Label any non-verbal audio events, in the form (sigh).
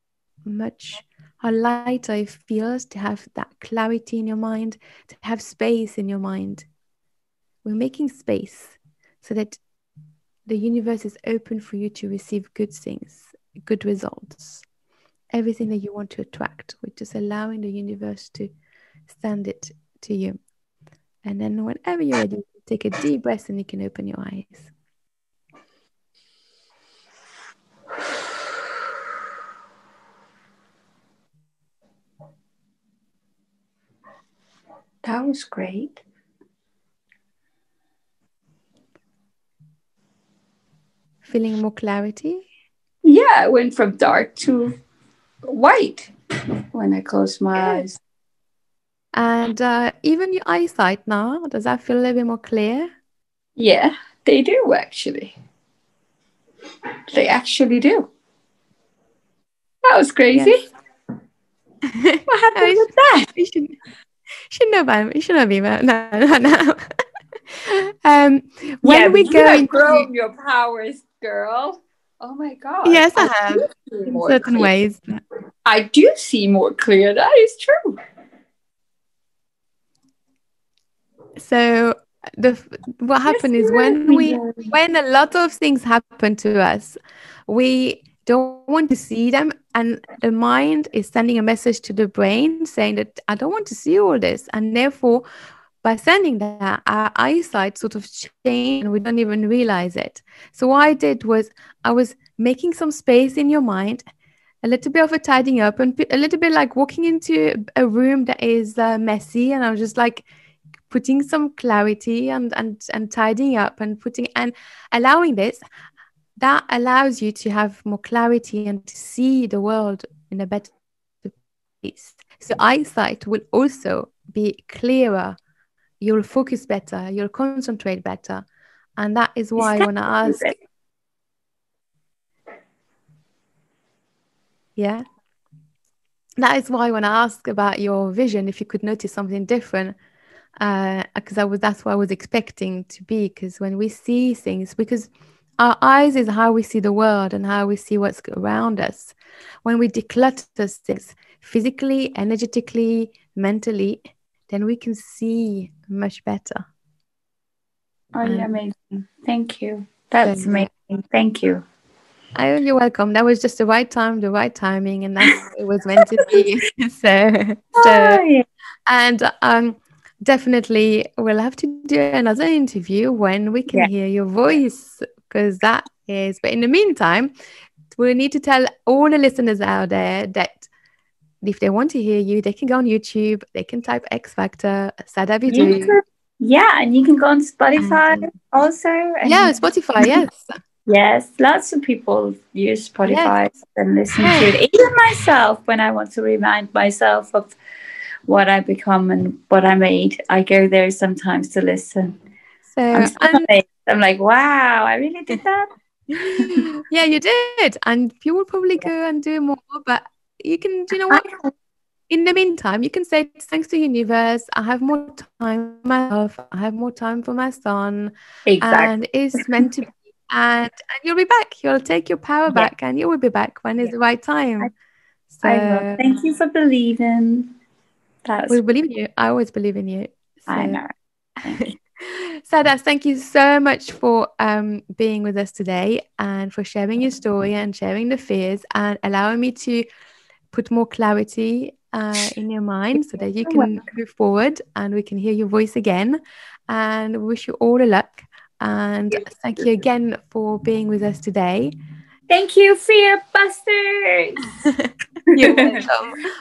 much how lighter it feels to have that clarity in your mind to have space in your mind. We're making space so that the universe is open for you to receive good things good results everything that you want to attract which is allowing the universe to send it to you and then whenever you're ready Take a deep breath and you can open your eyes. That was great. Feeling more clarity? Yeah, I went from dark to white when I close my eyes. And uh, even your eyesight now, does that feel a little bit more clear? Yeah, they do actually. They actually do. That was crazy. Yes. (laughs) what happened (laughs) with that? You should, should know about it. You should know about (laughs) No, no, no. um, when yeah, we go into grown your powers, girl. Oh my god. Yes, I, I have in certain clear. ways. I do see more clear. That is true. so the what happened is when we when a lot of things happen to us we don't want to see them and the mind is sending a message to the brain saying that i don't want to see all this and therefore by sending that our eyesight sort of changed and we don't even realize it. So what i did was i was making some space in your mind a little bit of a tidying up and a little bit like walking into a room that is uh, messy and i was just like putting some clarity and and and tidying up and putting and allowing this that allows you to have more clarity and to see the world in a better place. So eyesight will also be clearer you'll focus better you'll concentrate better and that is why when i ask yeah that is why when i ask about your vision if you could notice something different because uh, I was that's what I was expecting to be. Because when we see things, because our eyes is how we see the world and how we see what's around us. When we declutter things physically, energetically, mentally, then we can see much better. Oh, yeah, amazing! Thank you. That's amazing. Thank you. Oh, you're welcome. That was just the right time, the right timing, and that's it was meant to be. (laughs) (laughs) so, so, oh, yeah. and um, definitely we'll have to do another interview when we can yeah. hear your voice because that is but in the meantime we need to tell all the listeners out there that if they want to hear you they can go on youtube they can type x factor Sada Vidoo. yeah and you can go on spotify and, also yeah spotify (laughs) yes yes lots of people use spotify yes. and listen to it (sighs) even myself when i want to remind myself of what I become and what I made. I go there sometimes to listen. So I'm, I'm like, wow, I really did that. (laughs) yeah, you did. And you will probably go and do more, but you can, do you know what? In the meantime, you can say thanks to universe. I have more time for myself. I have more time for my son. Exactly. And it's meant to be. And, and you'll be back. You'll take your power yeah. back and you will be back when it's yeah. the right time. So, I Thank you for believing. That's we believe in you. I always believe in you. So. I know. (laughs) Sadas, thank you so much for um, being with us today and for sharing your story and sharing the fears and allowing me to put more clarity uh, (laughs) in your mind so that you can move forward and we can hear your voice again. and wish you all the luck. And thank you again for being with us today. Thank you, Fear Busters. (laughs) You're welcome.